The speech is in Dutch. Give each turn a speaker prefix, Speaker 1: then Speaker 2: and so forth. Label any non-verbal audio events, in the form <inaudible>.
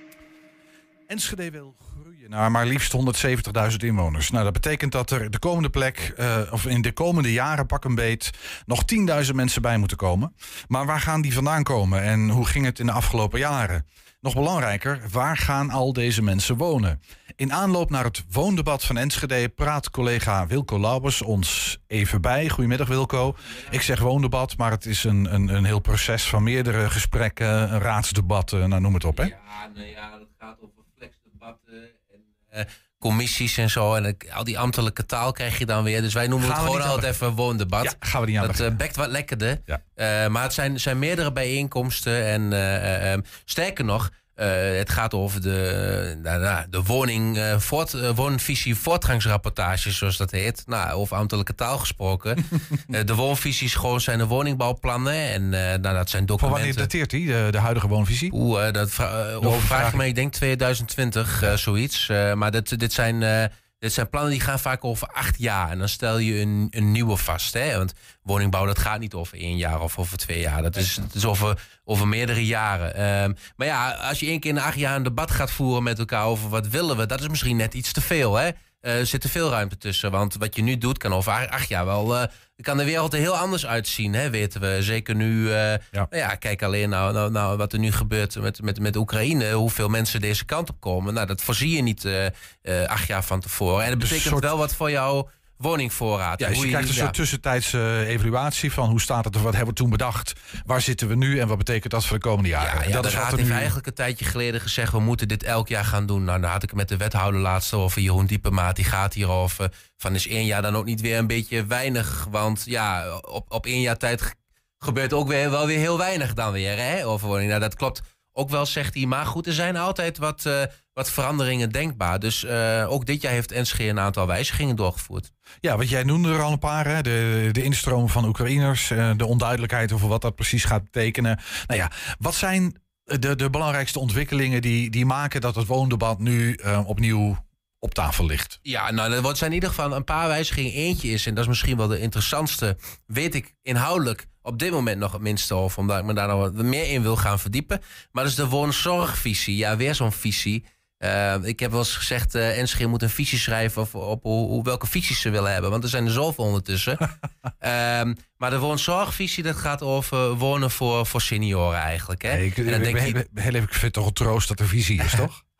Speaker 1: Enschede wil naar maar liefst 170.000 inwoners. Nou, dat betekent dat er de komende plek, eh, of in de komende jaren pak een beet, nog 10.000 mensen bij moeten komen. Maar waar gaan die vandaan komen en hoe ging het in de afgelopen jaren? Nog belangrijker, waar gaan al deze mensen wonen? In aanloop naar het woondebat van Enschede praat collega Wilco Laubers ons even bij. Goedemiddag Wilco. Ik zeg woondebat, maar het is een, een, een heel proces van meerdere gesprekken, raadsdebatten, nou noem het op hè?
Speaker 2: Ja, nou ja, dat gaat over flexdebatten en commissies en zo. En al die ambtelijke taal krijg je dan weer. Dus wij noemen
Speaker 1: Gaan
Speaker 2: het gewoon altijd even woondebat.
Speaker 1: Ja, gaan we niet aan
Speaker 2: Dat eh, bekt wat lekkerder.
Speaker 1: Ja.
Speaker 2: Eh, maar het zijn, zijn meerdere bijeenkomsten. En eh, eh, ehm, sterker nog, eh, het gaat over de, nou, nou, de woning, eh, voort, eh, woonvisie voortgangsrapportage, zoals dat heet. Nou, over ambtelijke taal gesproken. <laughs> De woonvisies gewoon zijn de woningbouwplannen. En nou, dat zijn
Speaker 1: Van
Speaker 2: documenten.
Speaker 1: wanneer dateert die, de, de huidige woonvisie?
Speaker 2: Oeh, eh, dat vra vraag je me, ik denk 2020, eh, zoiets. Maar dit, dit, zijn, dit zijn plannen die gaan vaak over acht jaar. En dan stel je een, een nieuwe vast. Hè? Want woningbouw, dat gaat niet over één jaar of over twee jaar. Dat is, dat is over, over meerdere jaren. Ehm, maar ja, als je één keer in acht jaar een debat gaat voeren met elkaar over wat willen we, dat is misschien net iets te veel. Hè? Er zit te veel ruimte tussen. Want wat je nu doet, kan over acht- jaar wel. eh, kan de wereld er heel anders uitzien, hè, weten we. Zeker nu. eh, Nou ja, kijk alleen nou, nou, nou wat er nu gebeurt met, met, met Oekraïne. Hoeveel mensen deze kant op komen. Nou, dat voorzie je niet acht jaar van tevoren. En dat betekent
Speaker 1: soort-
Speaker 2: wel wat voor jouw woningvoorraad.
Speaker 1: Ja, dus je krijgt een soort tussentijdse evaluatie van hoe staat het, wat hebben we toen bedacht, waar zitten we nu en wat betekent dat voor de komende jaren.
Speaker 2: Ja, ja,
Speaker 1: dat
Speaker 2: de
Speaker 1: is
Speaker 2: raad
Speaker 1: wat
Speaker 2: heeft
Speaker 1: nu.
Speaker 2: eigenlijk een tijdje geleden gezegd... we moeten dit elk jaar gaan doen. Nou, daar had ik het met de wethouder laatst over. Jeroen Diepemaat, die gaat hierover. Van is één jaar dan ook niet weer een beetje weinig? Want ja, op, op één jaar tijd ge- gebeurt ook weer, wel weer heel weinig dan weer. Hè, over woning. Nou, dat klopt ook wel, zegt hij. Maar goed, er zijn altijd wat, eh, wat veranderingen denkbaar. Dus eh, ook dit jaar heeft NSG een aantal wijzigingen doorgevoerd.
Speaker 1: Ja, want jij noemde er al een paar, hè? De, de instroom van Oekraïners, eh, de onduidelijkheid over wat dat precies gaat betekenen. Nou ja, wat zijn de, de belangrijkste ontwikkelingen die, die maken dat het woondebat nu opnieuw op tafel ligt?
Speaker 2: Ja, nou, er wordt zijn in ieder geval een paar wijzigingen. Eentje is, en dat is misschien wel de interessantste, weet ik inhoudelijk op dit moment nog het minste over, omdat ik me daar nog wat meer in wil gaan verdiepen. Maar dat is de woonzorgvisie. Ja, weer zo'n visie. Eh, ik heb wel eens gezegd, Enschede moet een visie schrijven op, op hoe, hoe- welke visies ze willen hebben. Want er zijn er zoveel ondertussen. <laughs> Ehm, maar de woonzorgvisie, dat gaat over wonen voor, voor senioren eigenlijk. Hè?
Speaker 1: Ik,
Speaker 2: en dan denk je,
Speaker 1: heel even, ik vind het toch een troost dat er visie is, <laughs> toch?